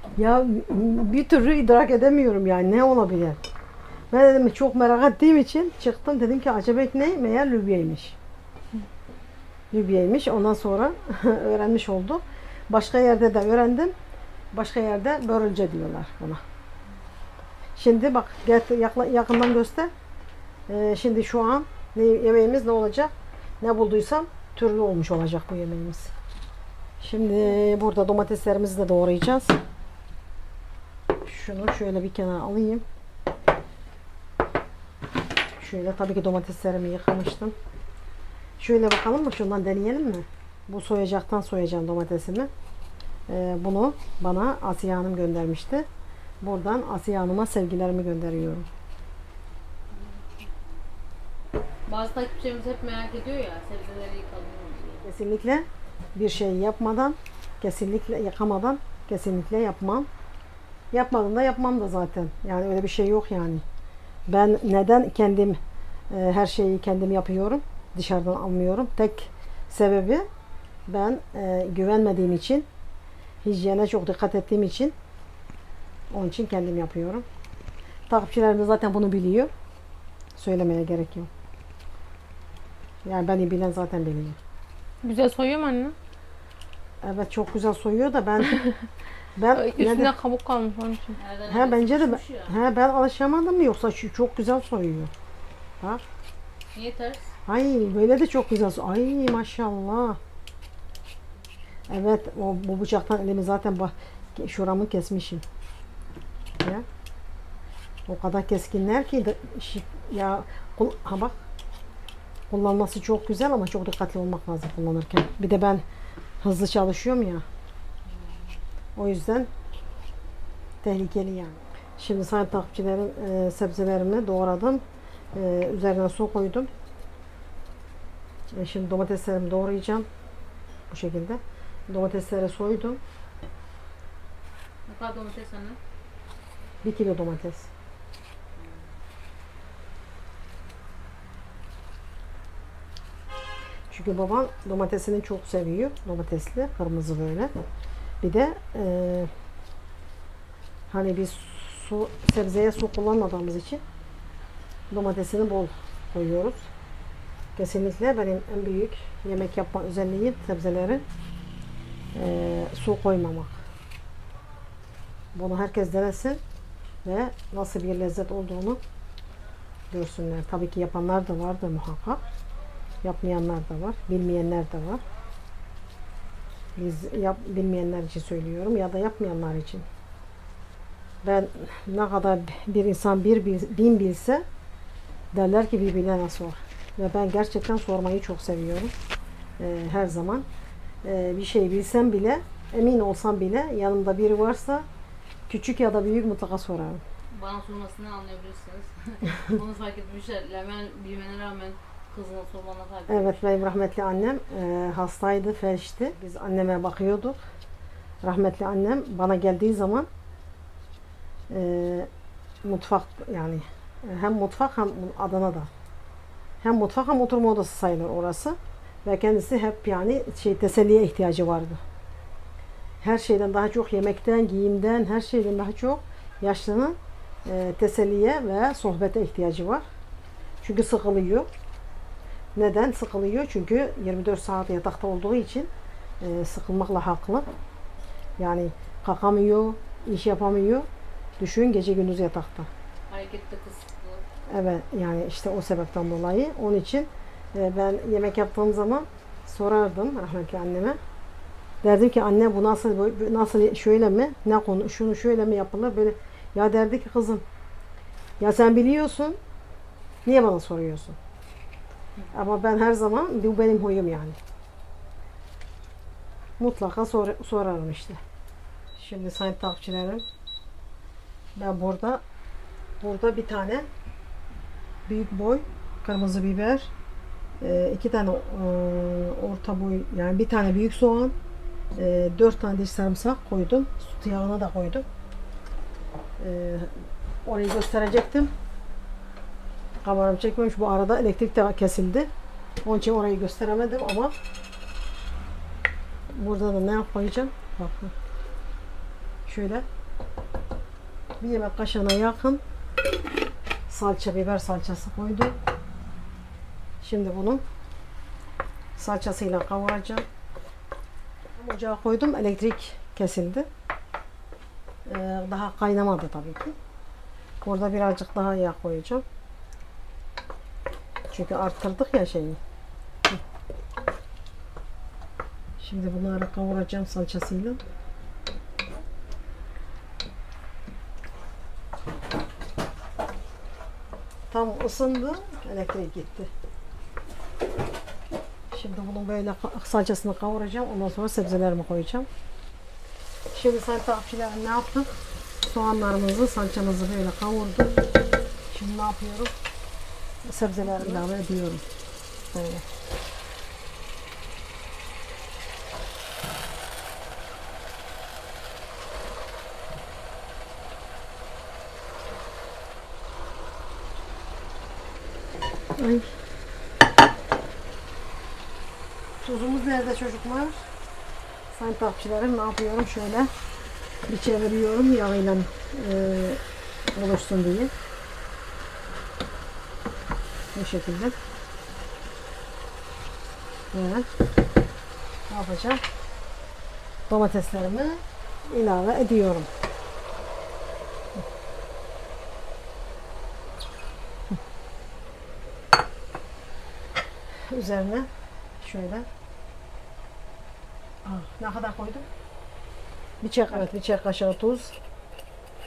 ya bir türlü idrak edemiyorum yani ne olabilir? Ben dedim çok merak ettiğim için çıktım dedim ki acebek ne? Meğer Libya'ymış. Libya'ymış. Ondan sonra öğrenmiş olduk. Başka yerde de öğrendim. Başka yerde börülce diyorlar buna. Şimdi bak yakla- yakından göster. Ee, şimdi şu an ne, yemeğimiz ne olacak? Ne bulduysam türlü olmuş olacak bu yemeğimiz. Şimdi burada domateslerimizi de doğrayacağız. Şunu şöyle bir kenara alayım. Şöyle tabii ki domateslerimi yıkamıştım. Şöyle bakalım mı? Şundan deneyelim mi? Bu soyacaktan soyacağım domatesimi. Ee, bunu bana Asiye Hanım göndermişti. Buradan Asiye Hanım'a sevgilerimi gönderiyorum. Bazı takipçilerimiz hep merak ediyor ya sebzeleri yıkalım mı diye. Kesinlikle bir şey yapmadan, kesinlikle yıkamadan, kesinlikle yapmam. Yapmadım da yapmam da zaten. Yani öyle bir şey yok yani. Ben neden kendim e, her şeyi kendim yapıyorum, dışarıdan almıyorum. Tek sebebi ben e, güvenmediğim için, hijyene çok dikkat ettiğim için, onun için kendim yapıyorum. Takipçilerim de zaten bunu biliyor. Söylemeye gerek yok. Yani beni bilen zaten biliyor. Güzel soyuyor mu anne? Evet çok güzel soyuyor da ben ben Üstünde neden- kabuk kalmış onun için. Nereden he bence de ben, he ben alışamadım mı yoksa şu çok güzel soyuyor. Bak. Niye ters? Ay böyle de çok güzel. Ay maşallah. Evet o bu bıçaktan elimi zaten bak şuramı kesmişim. O kadar keskinler ki ya ha bak kullanması çok güzel ama çok dikkatli olmak lazım kullanırken. Bir de ben hızlı çalışıyorum ya. O yüzden tehlikeli yani. Şimdi sayın takipçilerim e, sebzelerimi doğradım. E, üzerine su koydum. E, şimdi domateslerimi doğrayacağım. Bu şekilde. Domatesleri soydum. Ne kadar domates anne? Bir kilo domates. Çünkü babam domatesini çok seviyor. Domatesli, kırmızı böyle. Bir de e, hani biz su, sebzeye su kullanmadığımız için domatesini bol koyuyoruz. Kesinlikle benim en büyük yemek yapma özelliğim sebzeleri e, su koymamak. Bunu herkes denesin ve nasıl bir lezzet olduğunu görsünler. Tabii ki yapanlar da vardır muhakkak. Yapmayanlar da var. Bilmeyenler de var. Biz yap, bilmeyenler için söylüyorum ya da yapmayanlar için. Ben ne kadar bir insan bir bin bilse derler ki bir bilene sor. Ve ben gerçekten sormayı çok seviyorum. Ee, her zaman. Ee, bir şey bilsem bile, emin olsam bile yanımda biri varsa küçük ya da büyük mutlaka sorarım. Bana sormasını anlayabilirsiniz. Onu fark etmişler. Hemen bilmene rağmen kızına sormana fark. Evet benim rahmetli annem e, hastaydı, felçti. Biz anneme bakıyorduk. Rahmetli annem bana geldiği zaman e, mutfak yani hem mutfak hem Adana'da. Hem mutfak hem oturma odası sayılır orası. Ve kendisi hep yani şey teselliye ihtiyacı vardı. Her şeyden daha çok yemekten, giyimden, her şeyden daha çok yaşlının e, teselliye ve sohbete ihtiyacı var. Çünkü sıkılıyor. Neden sıkılıyor? Çünkü 24 saat yatakta olduğu için e, sıkılmakla haklı. Yani kalkamıyor, iş yapamıyor. Düşün gece gündüz yatakta. Harekette kısıtlı. Evet yani işte o sebepten dolayı. Onun için e, ben yemek yaptığım zaman sorardım rahmetli anneme. Derdim ki anne bu nasıl nasıl şöyle mi? Ne konu şunu şöyle mi yapılır? Böyle ya derdi ki kızım ya sen biliyorsun niye bana soruyorsun? Ama ben her zaman bu benim huyum yani. Mutlaka sor, sorarım işte. Şimdi sayın takipçilerim ben burada burada bir tane büyük boy kırmızı biber, e, iki tane e, orta boy yani bir tane büyük soğan, e, dört tane diş sarımsak koydum. Süt yağına da koydum. Orayı gösterecektim. Kameram çekmemiş. Bu arada elektrik de kesildi. Onun için orayı gösteremedim ama burada da ne yapacağım? Bakın. Şöyle bir yemek kaşığına yakın salça, biber salçası koydum. Şimdi bunu salçasıyla kavuracağım. Ocağa koydum. Elektrik kesildi. Ee, daha kaynamadı tabii ki. Burada birazcık daha yağ koyacağım. Çünkü arttırdık ya şeyi. Şimdi bunları kavuracağım salçasıyla. Tam ısındı, elektrik gitti. Şimdi bunun böyle salçasını kavuracağım. Ondan sonra sebzelerimi koyacağım. Şimdi sayın takipçilerim ne yaptık? Soğanlarımızı, salçamızı böyle kavurdum. Şimdi ne yapıyorum? Sebzeleri ilave ediyorum. Böyle. Ay. Tuzumuz nerede çocuklar? Sayın takipçilerim ne yapıyorum? Şöyle bir çeviriyorum yağıyla e, buluşsun diye. Bu şekilde. Ve ne yapacağım? Domateslerimi ilave ediyorum. Üzerine şöyle Aa, ne kadar koydum? Bir çay, evet bir çay kaşığı tuz.